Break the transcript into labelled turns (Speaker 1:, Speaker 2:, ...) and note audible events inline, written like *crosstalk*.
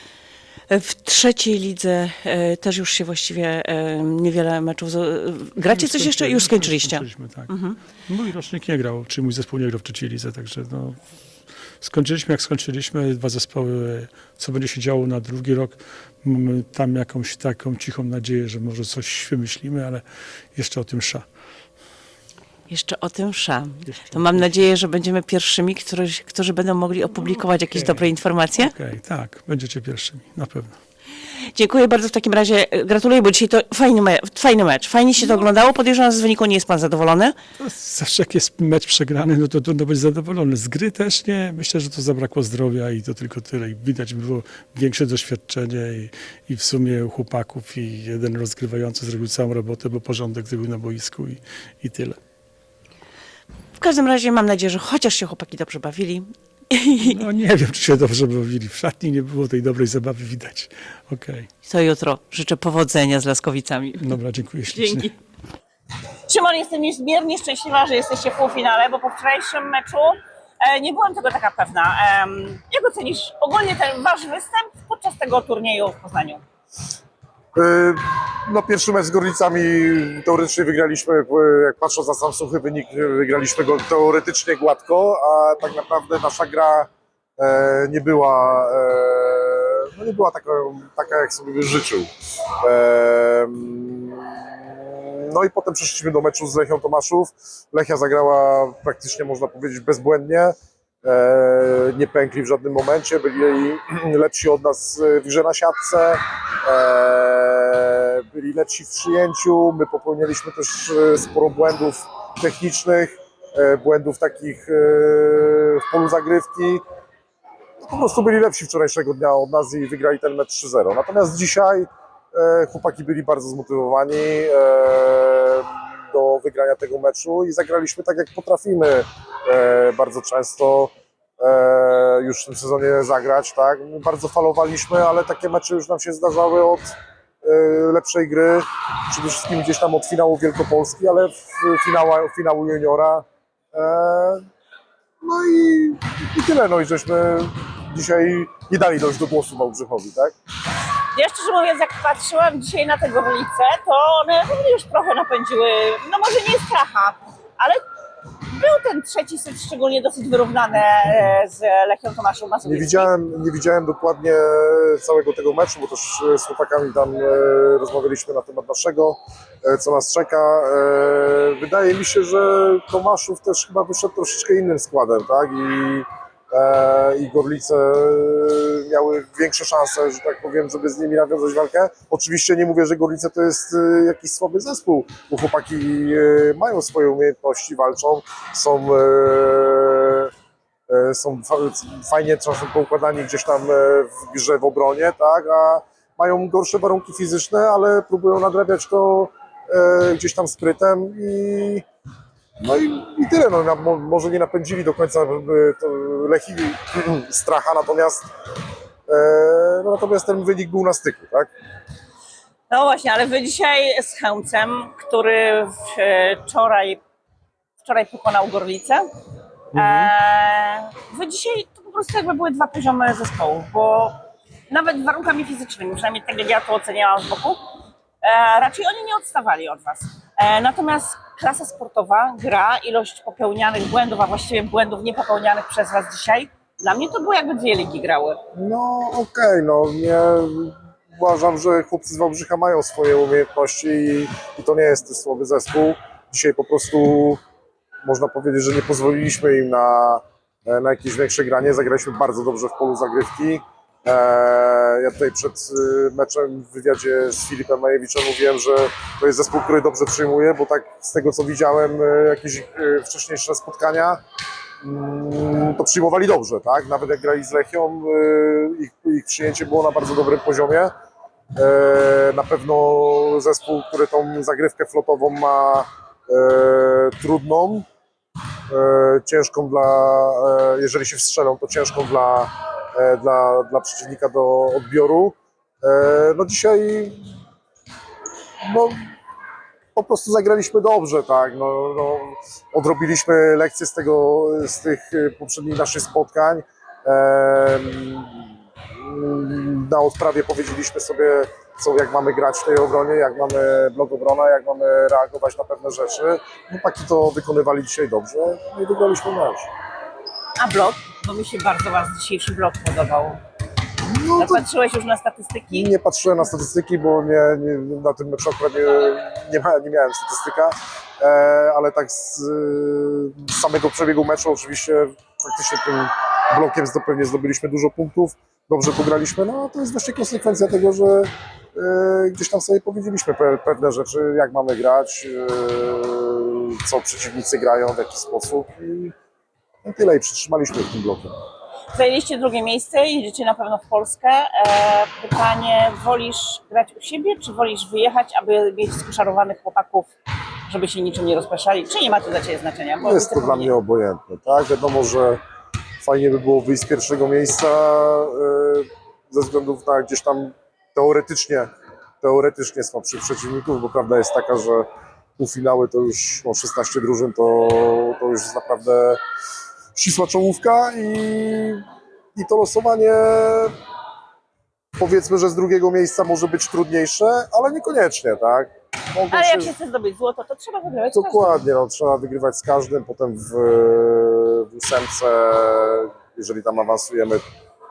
Speaker 1: W trzeciej lidze e, też już się właściwie e, niewiele meczów. z- Gracie coś jeszcze? Już skończyliście.
Speaker 2: Skończyliśmy, tak. Mój rocznik nie grał, czy mój zespół nie grał w trzeciej lidze, także no, skończyliśmy jak skończyliśmy, dwa zespoły, co będzie się działo na drugi rok. Mamy tam jakąś taką cichą nadzieję, że może coś wymyślimy, ale jeszcze o tym sza.
Speaker 1: Jeszcze o tym szam. To mam nadzieję, że będziemy pierwszymi, którzy, którzy będą mogli opublikować jakieś
Speaker 2: okej.
Speaker 1: dobre informacje.
Speaker 2: Okej, tak, będziecie pierwszymi, na pewno.
Speaker 1: Dziękuję bardzo w takim razie. Gratuluję, bo dzisiaj to fajny, me fajny mecz. Fajnie się to oglądało. Podejrzewam, że z wyniku nie jest pan zadowolony.
Speaker 2: Zawsze jak jest mecz przegrany, no to trudno być zadowolony. Z gry też nie. Myślę, że to zabrakło zdrowia i to tylko tyle. I widać było większe doświadczenie i, i w sumie u chłopaków i jeden rozgrywający zrobił całą robotę, bo porządek zrobił na boisku i, i tyle.
Speaker 1: Każdym razie mam nadzieję, że chociaż się chłopaki dobrze bawili. *laughs*
Speaker 2: No nie wiem, czy się dobrze bawili. W szatni nie było tej dobrej zabawy widać. Okej.
Speaker 1: To jutro życzę powodzenia z Laskowicami.
Speaker 2: Dobra, dziękuję ślicznie.
Speaker 1: Dzięki. Szymon, jestem niezmiernie szczęśliwa, że jesteście w półfinale, bo po wczorajszym meczu e, nie byłam tego taka pewna. Em, jak ocenisz ogólnie ten wasz występ podczas tego turnieju w Poznaniu?
Speaker 3: Y, No pierwszy mecz z Gorlicami teoretycznie wygraliśmy, y, jak patrząc na sam suchy wynik, y, wygraliśmy go teoretycznie gładko, a tak naprawdę nasza gra e, nie była, e, no nie była taka, taka jak sobie życzył. E, no i potem przeszliśmy do meczu z Lechią Tomaszów. Lechia zagrała praktycznie, można powiedzieć, bezbłędnie. E, nie pękli w żadnym momencie, byli *clears throat* lepsi od nas w grze na siatce, e, byli lepsi w przyjęciu, my popełniliśmy też e, sporo błędów technicznych, błędów takich w polu zagrywki. No, po prostu byli lepsi wczorajszego dnia od nas i wygrali ten mecz 3-0. Natomiast dzisiaj chłopaki byli bardzo zmotywowani do wygrania tego meczu i zagraliśmy tak jak potrafimy e, bardzo często e, już w tym sezonie zagrać, tak? Bardzo falowaliśmy, ale takie mecze już nam się zdarzały od e, lepszej gry, przede wszystkim gdzieś tam od finału Wielkopolski, ale w finału, finału juniora. E, no i, i tyle, no i żeśmy dzisiaj nie dali dojść do głosu Wałbrzychowi, tak?
Speaker 1: Ja szczerze mówiąc, jak patrzyłam dzisiaj na te gorlice, to one już trochę napędziły, no może nie stracha, ale był ten trzeci set szczególnie dosyć wyrównany e, z Lechią Tomaszą
Speaker 3: Nie
Speaker 1: Mazowieckim.
Speaker 3: widziałem, nie widziałem dokładnie całego tego meczu, bo też e, z chłopakami tam e, rozmawialiśmy na temat naszego, co nas czeka. Wydaje mi się, że Tomaszów też chyba wyszedł troszeczkę innym składem, tak? I, i Gorlice miały większe szanse, że tak powiem, żeby z nimi nawiązać walkę. Oczywiście nie mówię, że Gorlice to jest e, jakiś słaby zespół, bo chłopaki e, mają swoje umiejętności, walczą, są e, e, są fa- fajnie czasem poukładani gdzieś tam e, w grze w obronie, tak, a mają gorsze warunki fizyczne, ale próbują nadrabiać to e, gdzieś tam sprytem i no i, i tyle, no, na, może nie napędzili do końca e, Lechi *clears throat* stracha, natomiast e, no, natomiast ten wynik był na styku, tak?
Speaker 1: No właśnie, ale wy dzisiaj z Chełmcem, który e, wczoraj, wczoraj pokonał Gorlicę, e, wy dzisiaj to po prostu jakby były dwa poziomy zespołów, bo nawet warunkami fizycznymi, przynajmniej tak jak ja to oceniałam z boku, e, raczej oni nie odstawali od was. E, natomiast klasa sportowa, gra, ilość popełnianych błędów, a właściwie błędów niepopełnianych przez was dzisiaj, dla mnie to były jakby dwie ligi grały.
Speaker 3: No okej, no nie uważam, że chłopcy z Wałbrzycha mają swoje umiejętności i, i to nie jest też słaby zespół. Dzisiaj po prostu można powiedzieć, że nie pozwoliliśmy im na, na jakieś większe granie. Zagraliśmy bardzo dobrze w polu zagrywki. Eee, Ja tutaj przed y, meczem w wywiadzie z Filipem Majewiczem mówiłem, że to jest zespół, który dobrze przyjmuje, bo tak z tego co widziałem, y, jakieś y, wcześniejsze spotkania, mm, to przyjmowali dobrze, tak? Nawet jak grali z Lechią, ich, ich przyjęcie było na bardzo dobrym poziomie. E, Na pewno zespół, który tą zagrywkę flotową ma e, trudną, e, ciężką dla, jeżeli się wstrzelą, to ciężką dla, dla, dla przeciwnika do odbioru. E, No dzisiaj no, po prostu zagraliśmy dobrze, tak. No, no, odrobiliśmy lekcje z tego, z tych e, poprzednich naszych spotkań. Em, Na odprawie powiedzieliśmy sobie, co, jak mamy grać w tej obronie, jak mamy blok obrona, jak mamy reagować na pewne rzeczy. Chłopaki to wykonywali dzisiaj dobrze no i wygraliśmy mecz.
Speaker 1: A blok? Bo mi się bardzo was dzisiejszy blok podobał.
Speaker 3: No to
Speaker 1: Patrzyłeś już na statystyki?
Speaker 3: nie patrzyłem na statystyki, bo nie, nie, na tym meczu akurat nie, nie, ma, nie miałem statystyka, e, ale tak z, z samego przebiegu meczu oczywiście faktycznie tym blokiem pewnie zdobyliśmy dużo punktów, dobrze pograliśmy, no to jest właśnie konsekwencja tego, że e, gdzieś tam sobie powiedzieliśmy pe, pewne rzeczy, jak mamy grać, e, co przeciwnicy grają, w jaki sposób i, i tyle i przytrzymaliśmy w tym blokiem.
Speaker 1: Zajęliście drugie miejsce, jedziecie na pewno w Polskę. E, pytanie, wolisz grać u siebie, czy wolisz wyjechać, aby mieć skoszarowanych chłopaków, żeby się niczym nie rozpraszali? Czy nie ma to dla Ciebie znaczenia? Bo
Speaker 3: Jest to dla mnie obojętne, tak? Wiadomo, że fajnie by było wyjść z pierwszego miejsca e, ze względów na gdzieś tam teoretycznie, teoretycznie słabszych przeciwników, bo prawda jest taka, że półfinały to już no, 16 drużyn, to, to już jest naprawdę ścisła czołówka i, i to losowanie powiedzmy, że z drugiego miejsca może być trudniejsze, ale niekoniecznie, tak? Mogą
Speaker 1: Ale jak
Speaker 3: się-
Speaker 1: chce zdobyć złoto, to trzeba wygrywać z.
Speaker 3: Dokładnie, no, trzeba wygrywać z każdym, potem w, w ósemce, jeżeli tam awansujemy,